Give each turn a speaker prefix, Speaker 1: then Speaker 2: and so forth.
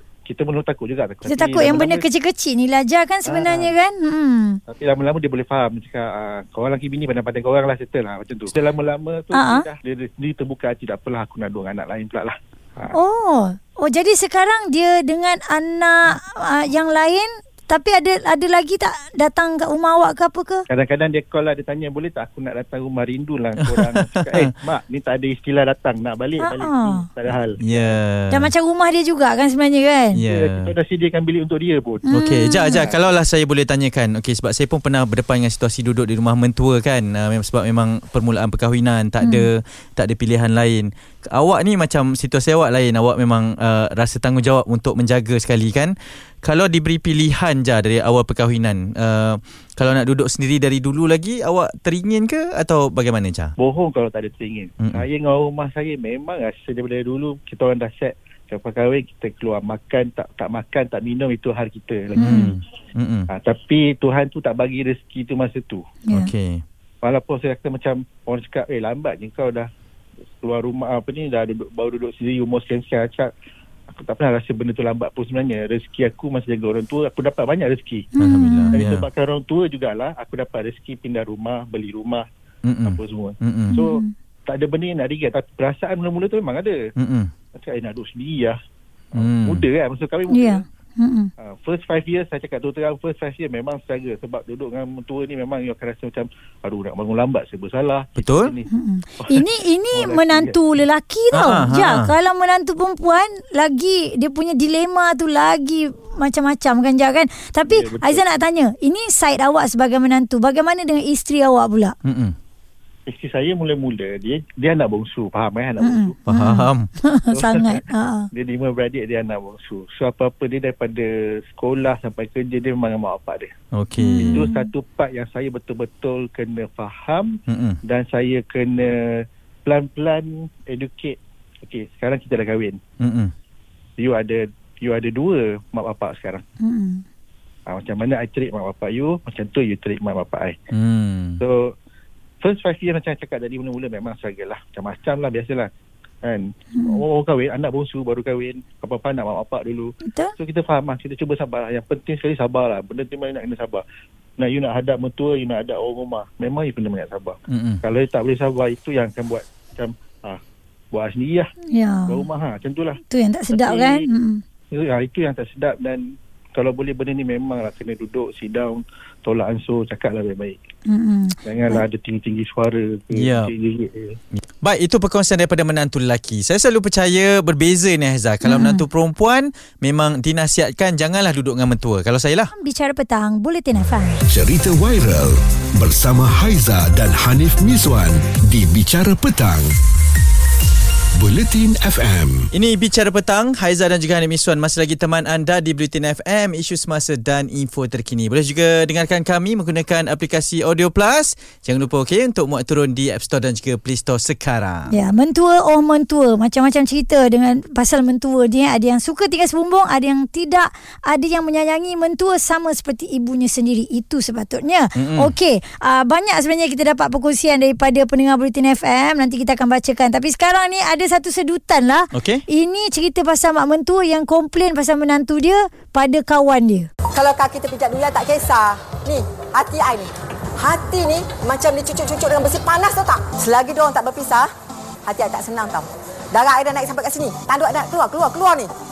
Speaker 1: Kita mula takut juga takut.
Speaker 2: Kita
Speaker 1: Tapi
Speaker 2: takut yang benda kecil-kecil ni lah Ja kan sebenarnya kan? Hmm.
Speaker 1: Tapi lama-lama dia boleh faham cakap ah, Korang lelaki bini pandai-pandai korang lah settle lah Macam tu Dia lama-lama tu
Speaker 2: Ah, ah.
Speaker 1: dia, dah, dia, dia, dia terbuka hati Tak apalah aku nak dua anak lain pula lah ha.
Speaker 2: Oh. Oh jadi sekarang dia dengan anak uh, yang lain tapi ada ada lagi tak datang kat rumah awak ke apa ke?
Speaker 1: Kadang-kadang dia call lah Dia tanya boleh tak aku nak datang rumah rindu lah Korang cakap Eh mak ni tak ada istilah datang Nak balik
Speaker 2: Ah,
Speaker 1: balik
Speaker 2: ah.
Speaker 1: ni Tak ada hal
Speaker 3: Ya.
Speaker 2: Dah macam rumah dia juga kan sebenarnya kan?
Speaker 3: Ya.
Speaker 1: Kita dah sediakan bilik untuk dia pun
Speaker 3: Okey, Jad, Jad, kalau lah saya boleh tanyakan. Okey, sebab saya pun pernah berdepan dengan situasi duduk di rumah mentua kan. Uh, memang sebab memang permulaan perkahwinan, tak ada tak ada pilihan lain. Awak ni macam situasi awak lain. Awak memang uh, rasa tanggungjawab untuk menjaga sekali kan. Kalau diberi pilihan je dari awal perkahwinan, uh, kalau nak duduk sendiri dari dulu lagi, awak teringin ke atau bagaimana Jah?
Speaker 1: Bohong kalau tak ada teringin
Speaker 3: Mm-mm.
Speaker 1: Saya dengan rumah saya Memang rasa daripada dulu Kita orang dah set Lepas kahwin kita keluar makan tak tak makan tak minum itu hal kita lagi.
Speaker 3: Hmm. Hmm.
Speaker 1: Ha, tapi Tuhan tu tak bagi rezeki tu masa tu.
Speaker 2: Ya.
Speaker 3: Okey.
Speaker 1: Walaupun saya kata macam orang cakap eh lambat je kau dah keluar rumah apa ni dah duduk, baru duduk sendiri umur sekian-sekian cakap aku tak pernah rasa benda tu lambat pun sebenarnya rezeki aku masih jaga orang tua aku dapat banyak rezeki
Speaker 3: Alhamdulillah.
Speaker 1: dan
Speaker 3: Ya.
Speaker 1: disebabkan orang tua jugalah aku dapat rezeki pindah rumah beli rumah
Speaker 3: Mm-mm.
Speaker 1: apa semua
Speaker 3: Mm-mm.
Speaker 1: so tak ada benda yang nak regret tapi perasaan mula-mula tu memang ada
Speaker 3: Mm-mm.
Speaker 1: cakap eh nak duduk sendiri lah
Speaker 3: Hmm.
Speaker 1: muda kan masa kahwin muda
Speaker 2: Ya. Hmm.
Speaker 1: Uh, first five years saya cakap tu terang first five years memang struggle sebab duduk dengan mentua ni memang you akan rasa macam aduh nak bangun lambat serba salah
Speaker 3: Betul.
Speaker 1: Ini.
Speaker 2: Mm-mm. Ini ini
Speaker 1: Oh, lelaki
Speaker 2: menantu lelaki tau.
Speaker 3: Ah,
Speaker 2: Ja,
Speaker 3: ah.
Speaker 2: kalau menantu perempuan lagi dia punya dilema tu lagi macam-macam kan Ja kan. Tapi
Speaker 1: Ya, betul.
Speaker 2: Aizan nak tanya, ini side awak sebagai menantu, bagaimana dengan isteri awak pula?
Speaker 3: Mm-mm.
Speaker 1: Isteri saya mula-mula dia dia anak bongsu faham kan anak bongsu
Speaker 3: Faham.
Speaker 2: Sangat. Ha.
Speaker 1: dia lima beradik dia anak bongsu so apa-apa dia daripada sekolah sampai kerja dia memang dengan mak bapak dia
Speaker 3: Okey.
Speaker 1: itu satu part yang saya betul-betul kena faham
Speaker 3: Mm-mm.
Speaker 1: dan saya kena pelan-pelan educate okey sekarang kita dah kahwin
Speaker 3: Mm-mm.
Speaker 1: you ada you ada dua mak bapak sekarang
Speaker 2: Hmm.
Speaker 1: ha, macam mana I treat mak bapak you macam tu you treat mak bapak I
Speaker 3: Hmm.
Speaker 1: So first five years macam saya cakap tadi mula-mula memang struggle lah. Macam-macam lah biasalah. Kan. Hmm. Orang kahwin, anak bongsu baru kahwin. Apa-apa nak mak bapak dulu.
Speaker 2: Betul?
Speaker 1: So kita faham lah. Kita cuba sabar lah. Yang penting sekali sabar lah. Benda tu memang nak kena sabar. Nah, you nak hadap mentua, you nak hadap orang rumah. Memang you kena banyak sabar.
Speaker 3: Mm-mm.
Speaker 1: Kalau you tak boleh sabar, itu yang akan buat macam, ah, buat sendiri lah.
Speaker 2: Ya.
Speaker 1: Buat rumah ha. Macam tu lah.
Speaker 2: Tu yang tak sedap
Speaker 1: Tapi-
Speaker 2: kan? Hmm.
Speaker 1: Itu, ah, itu yang tak sedap dan kalau boleh benda ni memang lah kena duduk, sit down, tolak ansur, cakap lah baik-baik.
Speaker 2: Hmm.
Speaker 1: Janganlah ada tinggi-tinggi suara ke,
Speaker 3: Ya.
Speaker 1: jerit-jerit ke.
Speaker 3: Baik, itu perkongsian daripada menantu lelaki. Saya selalu percaya berbeza ni Haizah. Kalau menantu perempuan, memang dinasihatkan janganlah duduk dengan mentua. Kalau saya lah.
Speaker 2: Bicara petang, Bulletin FM.
Speaker 4: Cerita viral bersama Haiza dan Hanif Miswan di Bicara Petang. Buletin FM.
Speaker 3: Ini Bicara Petang Haiza dan juga Hanim Iswan Masih lagi teman anda Di Bulletin FM Isu semasa dan info terkini Boleh juga dengarkan kami Menggunakan aplikasi Audio Plus Jangan lupa okay, Untuk muat turun di App Store Dan juga Play Store sekarang
Speaker 2: Ya, mentua oh mentua. Macam-macam cerita dengan pasal mentua dia. Ada yang suka tinggal sebumbung, ada yang tidak. Ada yang menyayangi mentua sama seperti ibunya sendiri. Itu sepatutnya.
Speaker 3: Mm-mm.
Speaker 2: Okey, uh, banyak sebenarnya kita dapat perkongsian daripada pendengar Bulletin FM. Nanti kita akan bacakan. Tapi sekarang ni ada satu sedutan lah.
Speaker 3: Okey.
Speaker 2: Ini cerita pasal mak mentua yang komplain pasal menantu dia pada kawan dia.
Speaker 5: Kalau kaki terpijak dulu tak kisah. Ni, hati I ni. Hati ni macam dicucuk-cucuk dengan besi panas tau tak? Selagi dia orang tak berpisah, hati I tak senang tau. Darah I dah naik sampai kat sini. Ada nak keluar, keluar, keluar ni.